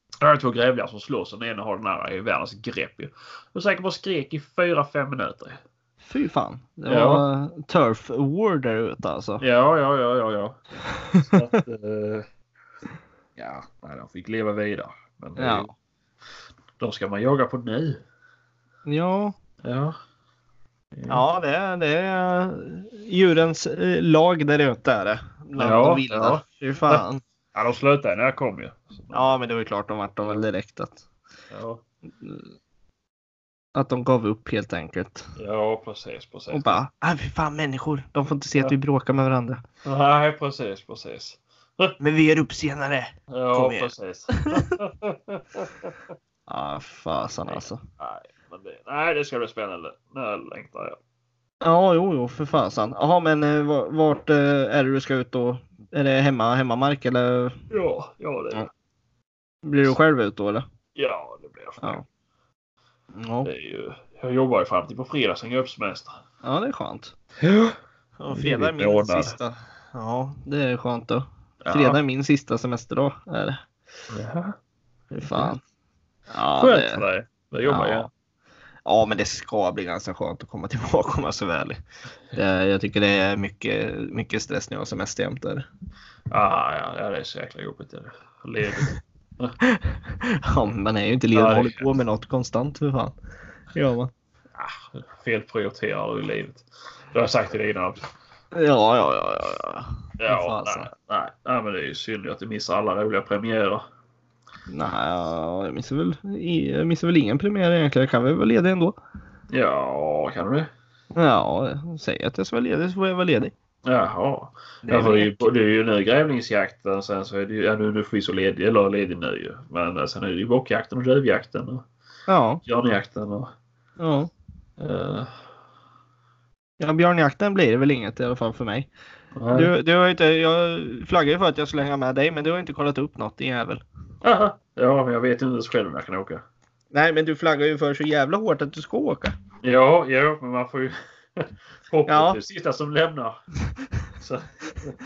Där är två grävlingar som slåss och den ena har den andra i världens grepp. Ju. Och säkert bara skrek i fyra fem minuter. Fy fan. Det Ja. var turf war där ute alltså. Ja, ja, ja, ja, ja. Så att, eh, ja, nej, de fick leva vidare. Men det, Ja. de ska man jaga på nu. Ja, Ja. ja det, är, det är djurens eh, lag där ute är det. Bland Ja, de vilda. ja. Fy fan. ja, de slutade när jag kom ju. Så, Ja, men det var ju klart de vart de väl direkt att, ja. att de gav upp helt enkelt. Ja, precis, Och precis. bara, ah, fy fan människor, de får inte se att Ja. vi bråkar med varandra. Nej, precis, precis. Men vi är upp senare. Ja, Kom igen. precis. Ja, ah, fasen alltså. nej, men det, nej, det ska bli spännande. Nu längtar jag. Ja, jo, jo, för fasen. Jaha, men eh, va- vart eh, är det du ska ut då? Är det hemma, hemmamark eller Ja, ja, det, Ja. blir du själv ut då eller? ja, det blir jag. Ja. Ja, Det är ju, jag jobbar ju fram till på fredag, sen går jag upp semester. ja det är skönt. Ja. Ja, Det fredag är är min ordnad. sista. Ja, det är skönt då. Fredag är min sista semesterdag. Är det. Ja. Fy fan. Ja, Mm. Skönt för det, dig. Det jobbar jag. ja. ja, men det ska bli ganska skönt att komma tillbaka om jag ska vara ärlig. Det, jag tycker det är mycket, mycket stress när jag har semester jämt. där. Ah, ja, ja, det är så jäkla jobbigt. det är det. Ledigt. Ja, men man är ju inte ledig och Nej. håller på med något konstant för fan. Ja, man. Ah, felprioriterar i livet. Det har jag sagt till dig innan. ja, ja, ja. ja, ja. Ja, Fan, nej, alltså. nej, nej, men det är ju synd att du missar alla roliga premiärer. Nej, jag missar, väl, jag missar väl ingen premiär egentligen. Jag kan väl vara ledig ändå. Ja, kan du det? Ja, säg att jag ska vara ledig så får jag vara ledig. Jaha. Det är Ja, för väl det, är ju, det är ju nu grävlingsjakten. Sen så är det ju, ja, nu, nu får vi så ledig, eller ledig nu ju. Men eh, sen är det ju bockjakten och duvjakten och Ja, björnjakten och... ja. eh, Ja, björnjakten blir det väl inget i alla fall för mig. nej. Du, du har ju inte, jag flaggade ju för att jag skulle hänga med dig, men du har ju inte kollat upp något din jävel. Aha. Ja, men jag vet inte ens själv om jag kan åka. Nej, men du flaggar ju för så jävla hårt att du ska åka. Ja, ja men man får ju... Hoppet Ja. är det sista som lämnar. Så,